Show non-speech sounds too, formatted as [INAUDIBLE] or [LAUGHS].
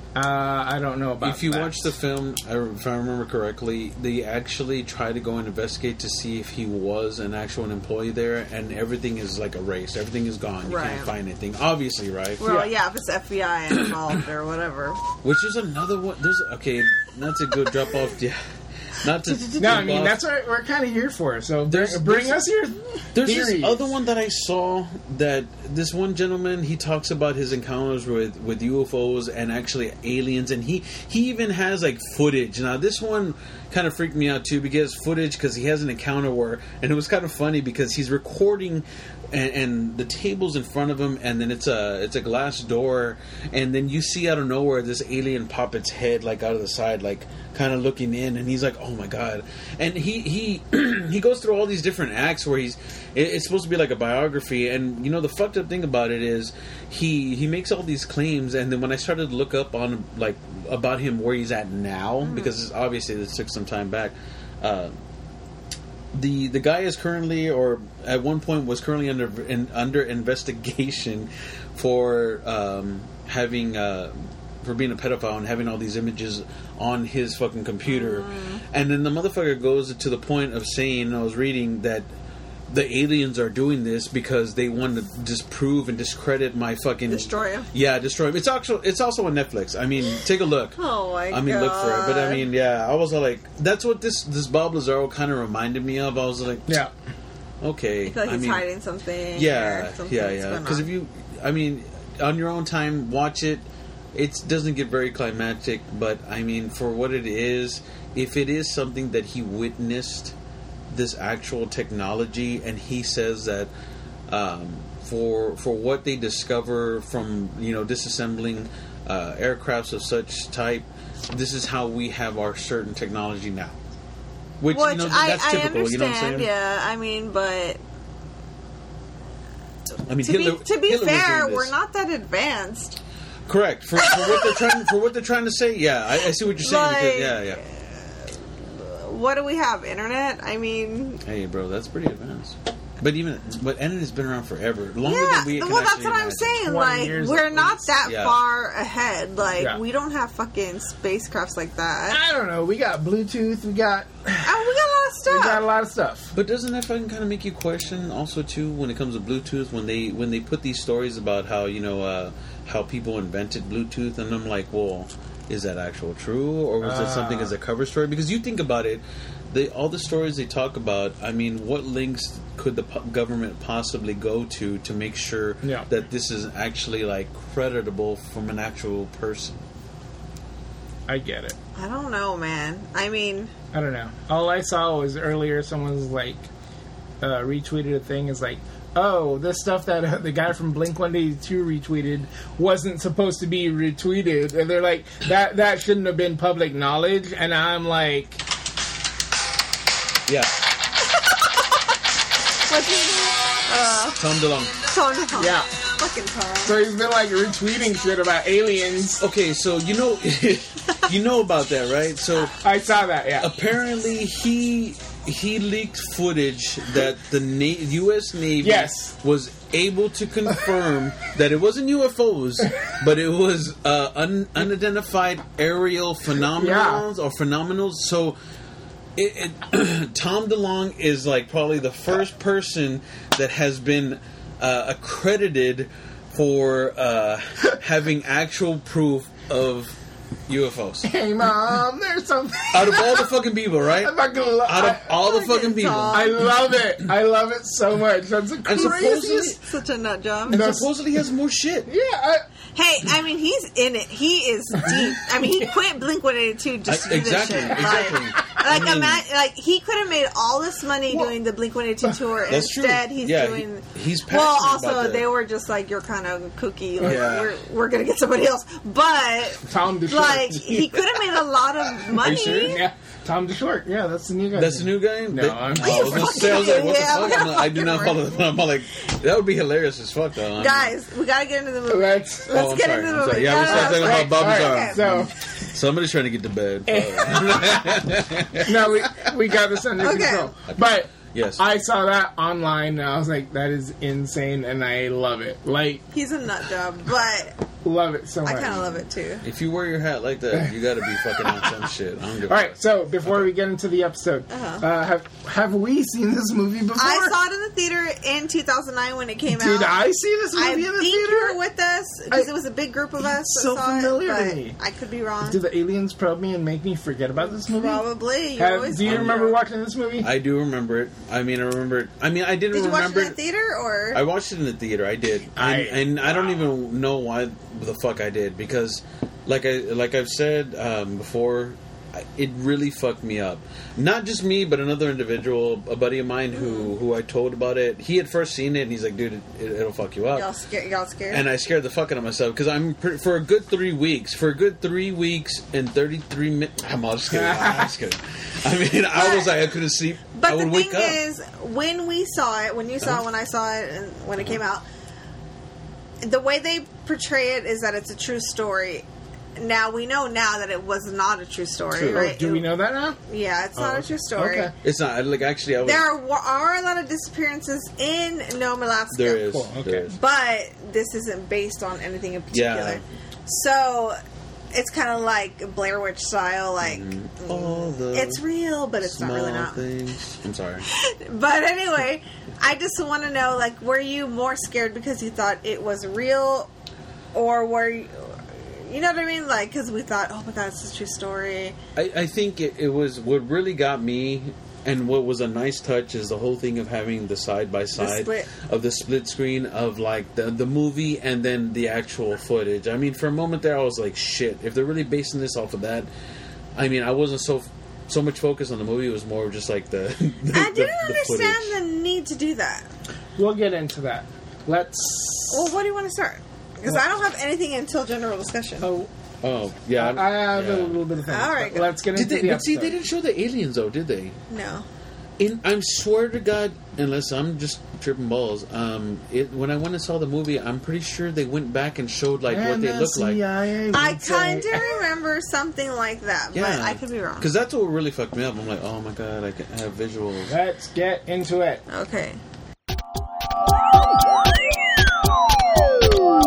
Uh, I don't know about. If you that. watch the film, I- if I remember correctly, they actually try to go and investigate to see if he was an actual employee there, and everything is like erased. Everything is gone. You Right. can't find anything. Obviously, right? Well, Yeah. yeah, if it's [COUGHS] FBI involved or whatever. Which is another one. There's okay. Not to go drop off. [LAUGHS] Yeah. Not to. No, drop I mean off. that's what we're kind of here for. So bring, There's- bring there's- us your There's theories. this other one that I saw that this one gentleman he talks about his encounters with with UFOs and actually aliens, and he he even has like footage. Now this one kind of freaked me out too because footage because he has an encounter where and it was kind of funny because he's recording. And, and the tables in front of him, and then it's a it's a glass door, and then you see out of nowhere this alien pop its head like out of the side, like kind of looking in, and he's like, "Oh my god!" And he he [CLEARS THROAT] he goes through all these different acts where he's it, it's supposed to be like a biography, and you know the fucked up thing about it is he he makes all these claims, and then when I started to look up on like about him where he's at now, because it's- obviously this took some time back. Uh, the the guy is currently or at one point was currently under in, under investigation for um, having uh, for being a pedophile and having all these images on his fucking computer Mm-hmm. and then the motherfucker goes to the point of saying I was reading that the aliens are doing this because they want to disprove and discredit my fucking Destroy 'em. yeah destroy 'em. it's also it's also on Netflix I mean take a look Oh my I mean, look for it. But I God. mean, yeah, I was like, that's what this this Bob Lazaro kind of reminded me of. I was like, Yeah. okay, I feel like he's mean, hiding something. yeah, or something's yeah, yeah. going Because on. if you, I mean, on your own time, watch it. It doesn't get very climactic, but I mean, for what it is, if it is something that he witnessed, this actual technology, and he says that um, for for what they discover from you know disassembling uh, aircrafts of such type, this is how we have our certain technology now. Which, Which you know, I, that's I typical. understand, you know what I'm saying? yeah. I mean, but I mean, to Hitler- be to be Hitler was doing fair, this. we're not that advanced. Correct for, for what they're trying for what they're trying to say. Yeah, I, I see what you're saying. because- yeah, yeah. Like- What do we have? Internet? I mean, Hey, bro, that's pretty advanced. But even but Enon has been around forever, longer yeah. than we. Well, Can that's what actually I'm imagine. saying. 20 Like, years we're at not least. that Yeah. far ahead. Like, Yeah. we don't have fucking spacecrafts like [LAUGHS] that. I don't know. We got Bluetooth. We got And we got a lot of we stuff. got a lot of stuff. But doesn't that fucking kind of make you question also too when it comes to Bluetooth when they when they put these stories about how you know uh, how people invented Bluetooth and I'm like, well, is that actual true or was it something Ah. as a cover story? Because you think about it, they all the stories they talk about. I mean, what links could the po- government possibly go to to make sure Yeah. that this is actually like creditable from an actual person? I get it. I don't know, man. I mean, I don't know. All I saw was earlier someone's like uh, retweeted a thing is like, oh, this stuff that uh, the guy from Blink One Eighty Two retweeted wasn't supposed to be retweeted, and they're like, that that shouldn't have been public knowledge, and I'm like, Yeah, [LAUGHS] what's he uh, Tom DeLonge. Tom DeLonge. Yeah. Fucking Tom. so he's been like retweeting shit about aliens. Okay, so you know [LAUGHS] you know about that, right? So. I saw that, yeah. apparently he he leaked footage that the Na- U.S. Navy Yes. was able to confirm that it wasn't UFOs, but it was uh, un- unidentified aerial phenomenons or phenomenals. So. It, it, [CLEARS THROAT] Tom DeLong is like probably the first person that has been uh, accredited for uh, having actual proof of UFOs. Hey, mom, there's something. Out of all the fucking people, right? I'm not gonna lie. out of all the fucking Fucking people. dog. I love it. I love it so much. That's the supposedly- craziest. Such a nut job. No. Supposedly he has more shit. Yeah, I, Hey, I mean, he's in it. He is deep. I mean, [LAUGHS] he quit Blink 182 just I- to do exactly, this shit. exactly. I Like, like, mean- ima- like he could have made all this money Well- doing the Blink [LAUGHS] 182 tour. That's true. Instead, he's Yeah, doing. he- he's passionate well, also about that. they were just like, "You're kind of kooky. Like, Yeah. We're we're gonna get somebody else." But [LAUGHS] Tom DeShore. like, like he could have made a lot of money. sure? Yeah, Tom DeShort. Yeah, that's the new guy. That's the new guy. No, They- I'm- I was gonna say, I was like, what Yeah, the we fuck? I'm gotta like, I do not fucking follow work. them. I'm like, that would be hilarious as fuck, though. I mean- Guys, we gotta get into the movie. Let's- Let's oh, I'm get sorry. into I'm the movie. sorry. Yeah, we No, started no, talking about no, Bob it's Lazar. okay. So [LAUGHS] Somebody's trying to get [LAUGHS] to bed. no, we we got this under Okay. control. But Yes. I saw that online and I was like, that is insane, and I love it. Like, He's a nut job, but love it so much. I kind of love it too. if you wear your hat like that, you got to be fucking on some shit. I don't give a All right, fuck. so before we get into the episode, uh Uh-huh. have have we seen this movie before? I saw it in the theater in 2009 when it came out. Did I see this movie I in the think theater? you were with us because I- it was a big group of us. It's that so saw familiar it, to but me. I could be wrong. Do the aliens probe me and make me forget about this movie? Probably. You Have, always do you wonder. remember watching this movie? I do remember it. I mean, I remember it. I mean, I didn't Did you watch it remember in the theater or? I watched it in the theater. I did, and I- I, and I don't even know why the fuck I did because, like I like I've said um, before, I- it really fucked me up. Not just me, but another individual, a buddy of mine Mm. who who I told about it. He had first seen it, and he's like, "Dude, it, it'll fuck you up." y'all scared? Y'all scared? and I scared the fuck out of myself because I'm pre- for a good three weeks, for a good three weeks and thirty three minutes. I'm all just kidding. I'm [LAUGHS] just kidding. I mean, I was like, I couldn't sleep. I But would the wake thing up. Uh-huh. is, when we saw it, when you saw it, when I saw it, and when it came out, the way they portray it is that it's a true story. Now we know now that it was not a true story, True. right? do we know that now? Yeah, it's not a true story. Okay. it's not like actually. I was. There are, are a lot of disappearances in Nome, Alaska. there is. Cool, okay. There is. but this isn't based on anything in Yeah. particular. So it's kind of like Blair Witch style, like mm, All Mm-hmm. the it's real, but it's not really small not. Things. I'm sorry. But anyway, I just want to know, like, were you more scared because you thought it was real, or were you, you know what I mean? Like, because we thought, oh my god, it's a true story. I, [LAUGHS] I think it, it was what really got me, and what was a nice touch is the whole thing of having the side by side split. of the split screen of like the the movie and then the actual footage. I mean, for a moment there, I was like, shit. If they're really basing this off of that, I mean, I wasn't so so much focused on the movie. It was more of just like the. [LAUGHS] the I the- didn't the understand footage. the need to do that. We'll get into that. Let's. Well, what do you want to start? Because I don't have anything until general discussion. Oh, Oh yeah, I have yeah. a little bit of things. All right, but good. let's get into Did they, the but see, episode. they didn't show the aliens though, did they? No. In, I swear to God, unless I'm just tripping balls. Um, it, when I went and saw the movie, I'm pretty sure they went back and showed like what they look like. NSCIA [LAUGHS] I would say- kind of remember something like that, but I could be wrong. Because that's what really fucked me up. I'm like, oh my god, I can have visuals. Let's get into it. Okay.